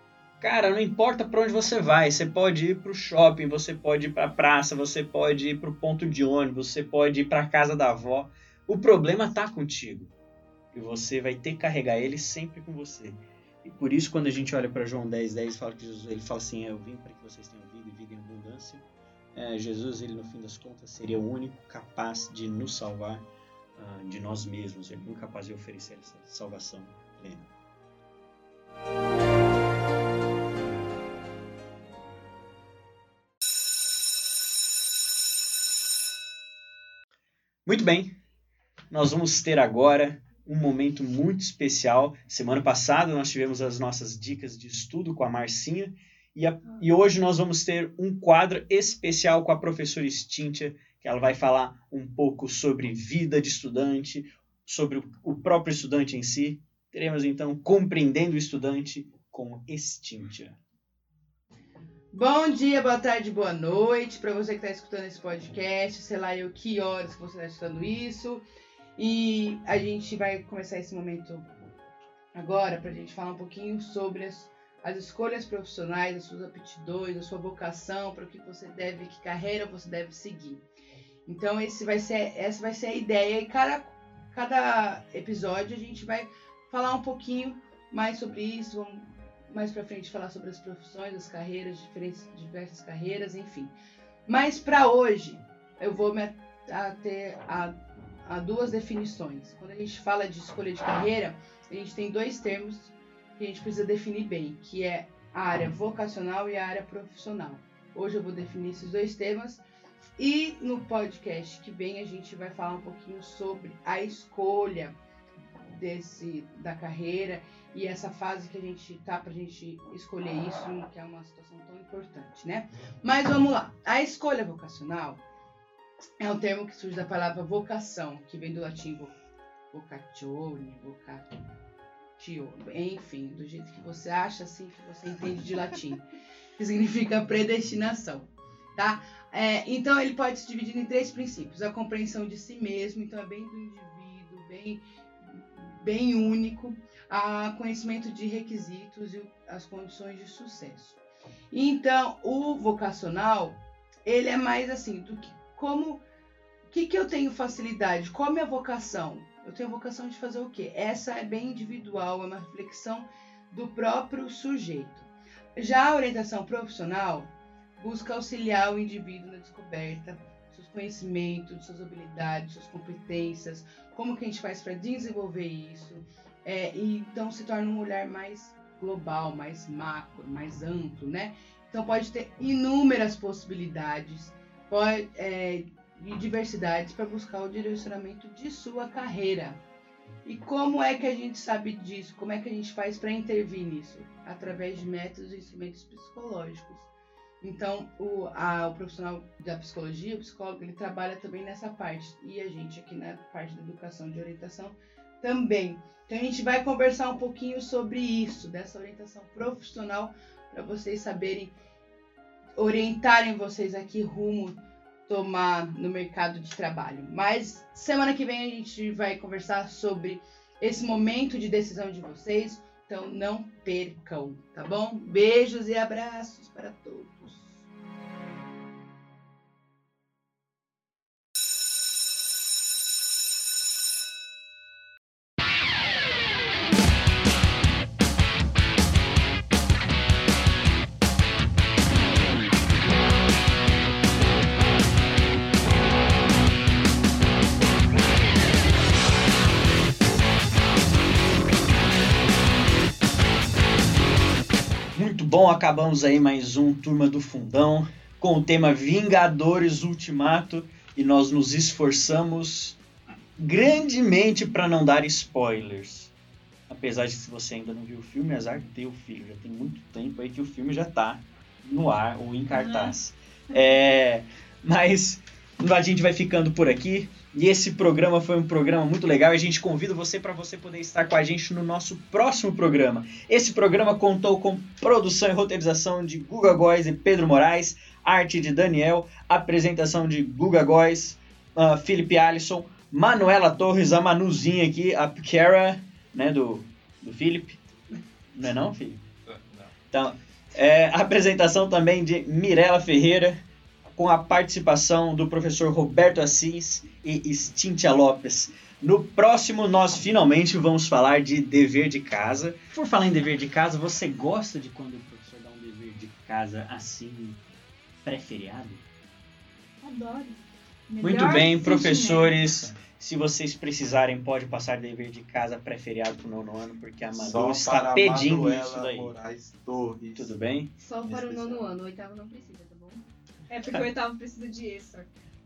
cara, não importa para onde você vai, você pode ir para o shopping, você pode ir para a praça, você pode ir para o ponto de ônibus, você pode ir para casa da avó. O problema está contigo e você vai ter que carregar ele sempre com você. E por isso, quando a gente olha para João 10, 10, fala que Jesus, ele fala assim: Eu vim para que vocês tenham vida e vida em abundância é, Jesus, ele no fim das contas, seria o único capaz de nos salvar uh, de nós mesmos, ele é o único capaz de oferecer essa salvação plena. Muito bem, nós vamos ter agora um momento muito especial. Semana passada nós tivemos as nossas dicas de estudo com a Marcinha e, a, e, hoje nós vamos ter um quadro especial com a professora Stintia, que ela vai falar um pouco sobre vida de estudante, sobre o, o próprio estudante em si. Teremos então Compreendendo o Estudante com Stintia. Bom dia, boa tarde, boa noite para você que está escutando esse podcast. Sei lá eu que horas que você está escutando isso. E a gente vai começar esse momento agora para a gente falar um pouquinho sobre as as escolhas profissionais, as suas aptidões, a sua vocação, para o que você deve, que carreira você deve seguir. Então esse vai ser, essa vai ser a ideia e cada, cada episódio a gente vai falar um pouquinho mais sobre isso, vamos mais para frente falar sobre as profissões, as carreiras, diferentes, diversas carreiras, enfim. Mas para hoje, eu vou me ater a, a duas definições. Quando a gente fala de escolha de carreira, a gente tem dois termos que a gente precisa definir bem, que é a área vocacional e a área profissional. Hoje eu vou definir esses dois temas e no podcast que vem a gente vai falar um pouquinho sobre a escolha desse da carreira e essa fase que a gente tá pra gente escolher isso, que é uma situação tão importante, né? Mas vamos lá. A escolha vocacional é um termo que surge da palavra vocação, que vem do latim vo- vocatione, vocatio, enfim, do jeito que você acha, assim que você entende de latim, que significa predestinação, tá? É, então ele pode se dividir em três princípios: a compreensão de si mesmo, então é bem do indivíduo, bem bem único, a conhecimento de requisitos e as condições de sucesso. Então, o vocacional, ele é mais assim, do que como o que, que eu tenho facilidade? Qual a minha vocação? Eu tenho a vocação de fazer o quê? Essa é bem individual, é uma reflexão do próprio sujeito. Já a orientação profissional busca auxiliar o indivíduo na descoberta dos seus conhecimentos, suas habilidades, suas competências, como que a gente faz para desenvolver isso, é, e então se torna um olhar mais global, mais macro, mais amplo, né? Então pode ter inúmeras possibilidades pode, é, e diversidades para buscar o direcionamento de sua carreira. E como é que a gente sabe disso? Como é que a gente faz para intervir nisso? Através de métodos e instrumentos psicológicos. Então, o, a- o profissional da psicologia, o psicólogo, ele trabalha também nessa parte. E a gente aqui na parte da educação de orientação também. Então, a gente vai conversar um pouquinho sobre isso, dessa orientação profissional, para vocês saberem, orientarem vocês aqui rumo tomar no mercado de trabalho. Mas semana que vem a gente vai conversar sobre esse momento de decisão de vocês. Então não percam, tá bom? Beijos e abraços para todos. Acabamos aí mais um Turma do Fundão com o tema Vingadores Ultimato e nós nos esforçamos grandemente para não dar spoilers. Apesar de se você ainda não viu o filme, azar teu filho, já tem muito tempo aí que o filme já tá no ar ou em cartaz. É, mas a gente vai ficando por aqui. E esse programa foi um programa muito legal. E a gente convida você para você poder estar com a gente no nosso próximo programa. Esse programa contou com produção e roteirização de Guga Góes e Pedro Moraes, arte de Daniel, apresentação de Guga Góes, ah, Felipe Alisson, Manuela Torres, a Manuzinha aqui, a Kara, né, do, do Felipe. Não é não, Felipe? Então, é, apresentação também de Mirela Ferreira, com a participação do professor Roberto Assis e Cíntia Lopes. No próximo, nós finalmente vamos falar de dever de casa. Por falar em dever de casa, você gosta de quando o professor dá um dever de casa assim, pré-feriado? Adoro. Muito Melhor bem, sentimento. professores. Se vocês precisarem, pode passar dever de casa pré-feriado pro nono ano, porque a Manu está pedindo Manuela isso daí. Moraes Torres. Tudo bem? Só para o nono ano, o oitavo não precisa? É porque o oitavo precisa de extra.